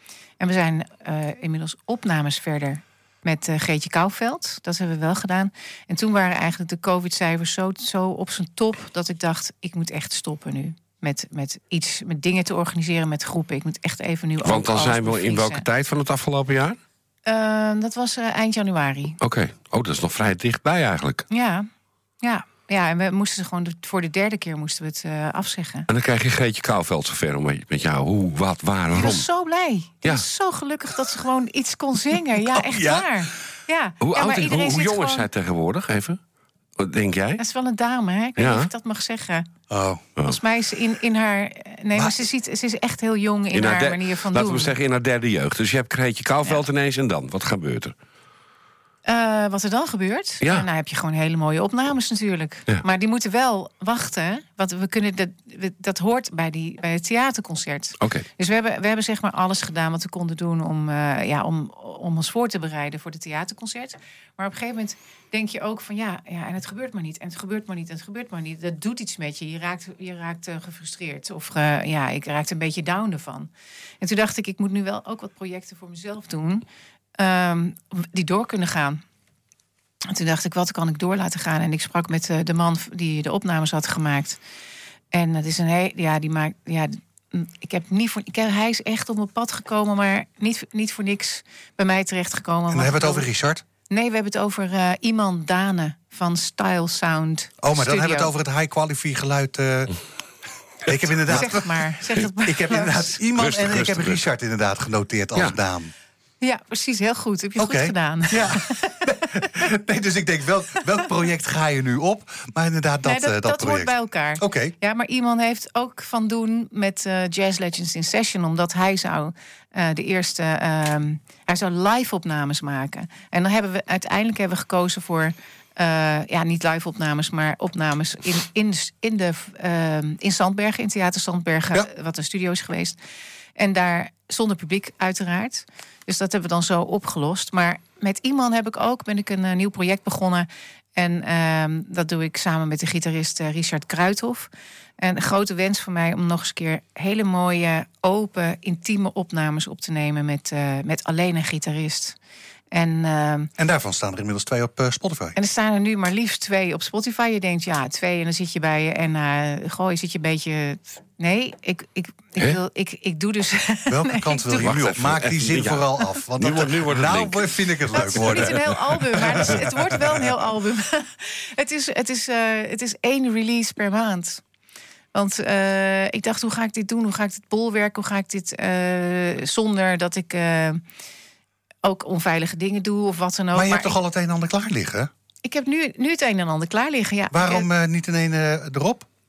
en we zijn inmiddels opnames verder met uh, Geetje Kouwveld. Dat hebben we wel gedaan. En toen waren eigenlijk de COVID-cijfers zo, zo op zijn top... dat ik dacht, ik moet echt stoppen nu. Met, met iets, met dingen te organiseren met groepen. Ik moet echt even nu. Want dan zijn we in welke tijd van het afgelopen jaar? Uh, dat was uh, eind januari. Oké. Okay. Oh, dat is nog vrij dichtbij eigenlijk. Ja, ja. Ja, en we moesten ze gewoon de, voor de derde keer moesten we het uh, afzeggen. En dan krijg je Greetje Kouwveld zover om met jou. Hoe, wat, waar, waarom? Ik was zo blij. Ik ja. was zo gelukkig dat ze gewoon iets kon zingen. Ja, echt oh, ja? waar. Ja. Hoe, ja, oud, hoe, hoe jong gewoon... is zij tegenwoordig, even? Wat denk jij? Dat is wel een dame, hè? Ik weet Ja. niet of ik dat mag zeggen. Oh. Volgens mij is ze in, in haar... Nee, maar, ze, ziet, ze is echt heel jong in, haar, manier van laten doen. we zeggen in haar derde jeugd. Dus je hebt Greetje Kouwveld ineens en dan? Wat gebeurt er? Eh, wat er dan gebeurt? Ja. Nou heb je gewoon hele mooie opnames natuurlijk. Ja. Maar die moeten wel wachten. Want we kunnen dat, dat hoort bij, die, bij het theaterconcert. Oké. Dus we hebben, we hebben zeg maar alles gedaan wat we konden doen om, eh, ja, om, om ons voor te bereiden voor het theaterconcert. Maar op een gegeven moment denk je ook van ja, ja, en het gebeurt maar niet. En het gebeurt maar niet. En het gebeurt maar niet. Dat doet iets met je. Je raakt, je raakt eh, gefrustreerd. Of ja, ik raakte een beetje down ervan. En toen dacht ik, ik moet nu wel ook wat projecten voor mezelf doen. Ehm, die door kunnen gaan. En toen dacht ik, wat kan ik door laten gaan? En ik sprak met eh, de man die de opnames had gemaakt. En dat is een heel, ja, die maakt, ja, ik heb niet voor, ik heb, hij is echt op mijn pad gekomen, maar niet, niet voor niks bij mij terechtgekomen. En dan hebben we het over Richard. Nee, we hebben het over eh, iemand Dane van Style Sound. Oh, maar dan hebben we het over het high quality geluid. eh. Ik heb inderdaad. Zeg het maar. Zeg het maar. Ik heb inderdaad iemand Rustig, en ik heb Richard inderdaad genoteerd als Ja. naam. Ja, precies. Heel goed. Heb je goed gedaan. Ja. nee, dus ik denk, welk, welk project ga je nu op? Maar inderdaad, dat, Nee, dat, eh, dat, dat project. hoort bij elkaar. Oké. Ja, maar iemand heeft ook van doen met eh, Jazz Legends in Session, omdat hij zou eh, de eerste, ehm, hij zou live opnames maken. En dan hebben we uiteindelijk hebben we gekozen voor. ja, niet live opnames, maar opnames in, in, in, de, ehm, in Zandbergen, in Theater Zandbergen, Ja. wat een studio is geweest. En daar zonder publiek, uiteraard. Dus dat hebben we dan zo opgelost. Maar met iemand heb ik ook ben ik een eh, nieuw project begonnen. En ehm, dat doe ik samen met de gitarist eh, Richard Kruithof. En een grote wens van mij om nog eens een keer hele mooie, open, intieme opnames op te nemen met, eh, met alleen een gitarist. En, ehm, En daarvan staan er inmiddels twee op Spotify. en er staan er nu maar liefst twee op Spotify. Je denkt, ja, twee en dan zit je bij je. En goh, je zit je een beetje. Nee, ik, ik, ik, Hè? wil, ik, ik doe dus. Welke Nee, kant ik wil je nu op? even, Maak die even, zin ja. vooral af. Want Nu dat- wordt- nu wordt het nou link. vind ik het leuk is nog worden. niet een heel album, maar het, is- het wordt wel een heel album. het, is, het, is, eh, het is één release per maand. Want eh, ik dacht, hoe ga ik dit doen? Hoe ga ik dit bolwerken? Hoe ga ik dit eh, zonder dat ik eh, ook onveilige dingen doe of wat dan ook. maar je hebt ik- toch al het een en ander klaar liggen? Ik heb nu, nu het een en ander klaar liggen. Ja. Waarom eh, niet in één eh, erop?